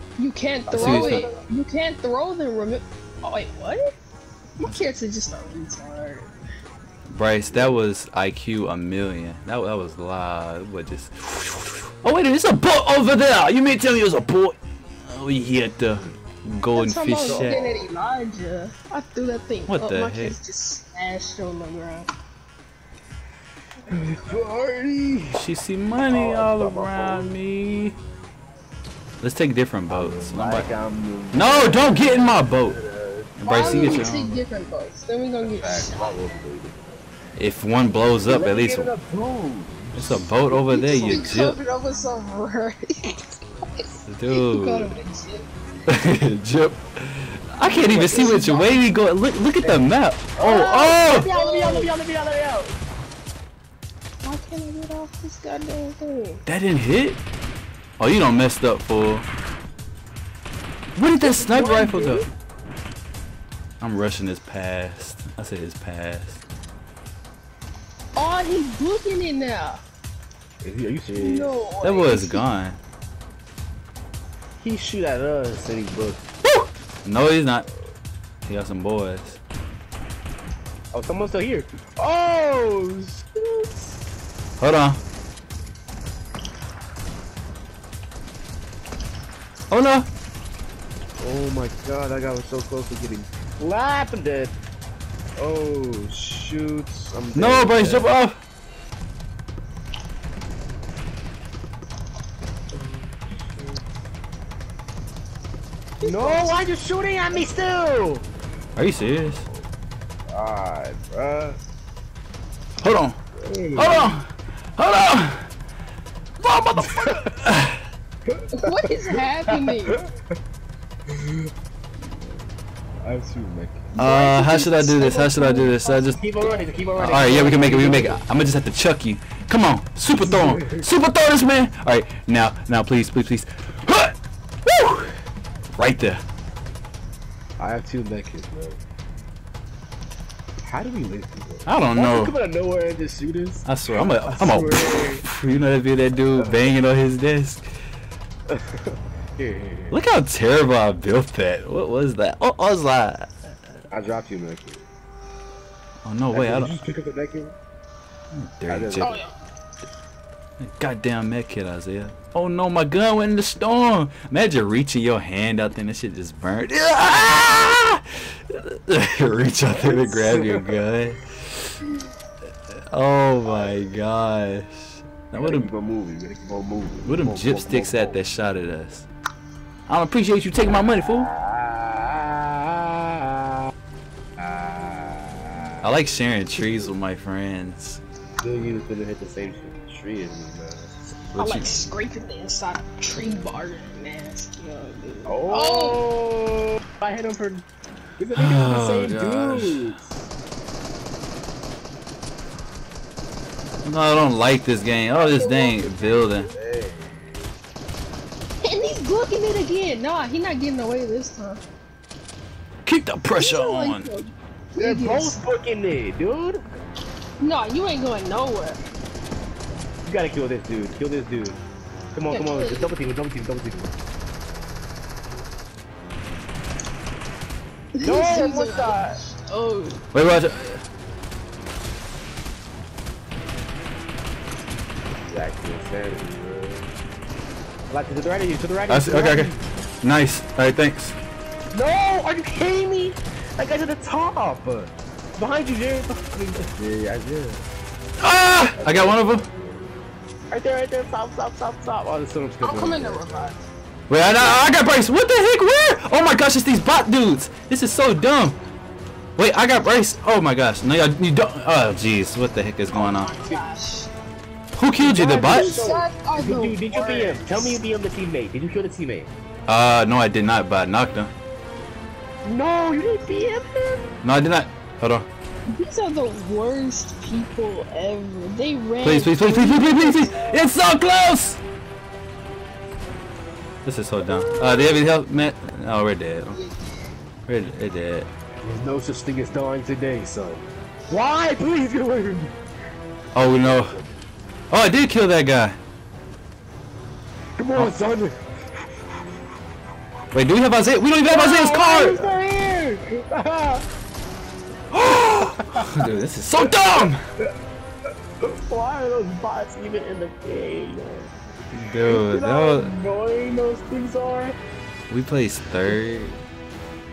You can't throw what it. you're can't throw them. Remi- oh wait, what? My kids are just a retard. Bryce, that was IQ a million. That, that was live. But just. Oh wait, there's a boat over there. You mean tell me there's a boat? Oh, we here at the golden That's I fish was looking shack. Elijah. I threw that thing What up. the My heck? kids just smashed on the ground. Party! She see money all around me. Let's take different boats. I'm Like like- I'm no, don't get in my boat. Why Bryce, you would get we your take own. different boats? Then we gonna get shot. If one blows up, at least Get a boat. it's a boat over there. You You jip, over some dude. Dude. Jip. I can't even see which way we go. Look, look at the map. Oh, oh! oh! me let me out, let me out, let me out, let me out. Why can't I get off this goddamn thing? that didn't hit. Oh, you don't messed up, fool. Where did that sniper rifle go? I'm rushing this past. I said his past. Oh, he's looking it now. He- Are you serious? No. That way. was gone. He shoot at us and he booked. Woo! No, he's not. He got some boys. Oh, someone's still here. Oh, shit. Hold on. Oh no! Oh my god, that guy was so close to getting slapped and dead. Oh, shoot. I'm no, but jump off! No, why are you shooting at me still? Are you serious? All right, bruh. Hold on. Hey. Hold on. Hold on. Oh, motherfucker. what is happening? I have to make uh, how should I do this? How should I do this? I just. Keep on running, keep on running. right, yeah, we can make it. We can make it. I'm gonna just have to chuck you. Come on, super throw him. Super throw this man. All right, now, now, please, please, please. Huh! Woo! Right there. I have two med kits, bro. How do we live through this? I don't Why know. you come out of nowhere and just shoot us? I swear, I'm a, I I'm a. swear. You know that video that dude banging on his desk. Here, here, here. Look how terrible I built that. What was that? Oh, I was like, I dropped you mech oh no, wait, I don't. you pick up the med kit? Dirty didn't. Oh yeah. Goddamn med kit, Isaiah. Oh no, my gun went in the storm. Imagine reaching your hand out there and that shit just burned. Ah! Reach out there to grab your gun. Oh my gosh. Now what them, keep on moving, gotta keep on moving. what them gypsticks at that shot at us? I don't appreciate you taking my money, fool. I like sharing trees with my friends. Still you was gonna hit the same. Tree as me, man. I What like you- scraping the inside of a tree bark. Nasty, yo, dude. Oh. oh, I hit him for. These are Oh, the same gosh. dudes. No, I don't like this game. Oh, this dang building. Hey, And he's looking it again. Nah, he's not getting away this time. Keep the pressure You like on. the they're biggest- both booking it, dude. No, you ain't going nowhere. You gotta kill this dude. Kill this dude. Come on, Yeah, come on. kill Just it. double team, double team, double team. These No, dudes what are- the? Oh, Wait, watch it. Exactly, insanity, bro. Like to the right of you, to the right of you. okay, right okay. Nice. Alright, thanks. No, are you kidding me? That guy's at the top. Behind you, Jared. Yeah, I did. Ah! I got one of them. Right there, right there. Stop, stop, stop, stop. Oh, the storm's I'll coming. come in the revive. Wait, I, I got brace. What the heck? Where? Oh my gosh, it's these bot dudes. This is so dumb. Wait, I got brace. Oh my gosh. No, you don't. Oh jeez, what the heck is going on? Gosh. Who killed you? The bot? These guys Did you, did you BM? worst. Tell me you BM the teammate. Did you kill the teammate? Uh, no, I did not. But I knocked him. No, you didn't BM him. No, I did not. Hold on. These are the worst people ever. They ran. Please, please, please, please, please, please, please, please. It's so close. This is so dumb. Uh, do you have any help, Matt? Oh, we're dead. We're, we're dead. There's no such thing as dying today, son. Why? Please get away from me. Oh no. Oh, I did kill that guy. Come on, son. Wait, do we have Isaiah? We don't even have Isaiah's He's card. not here. Dude, this is so dumb. Why are those bots even in the game? Dude, You know how was, annoying those things are? we placed third.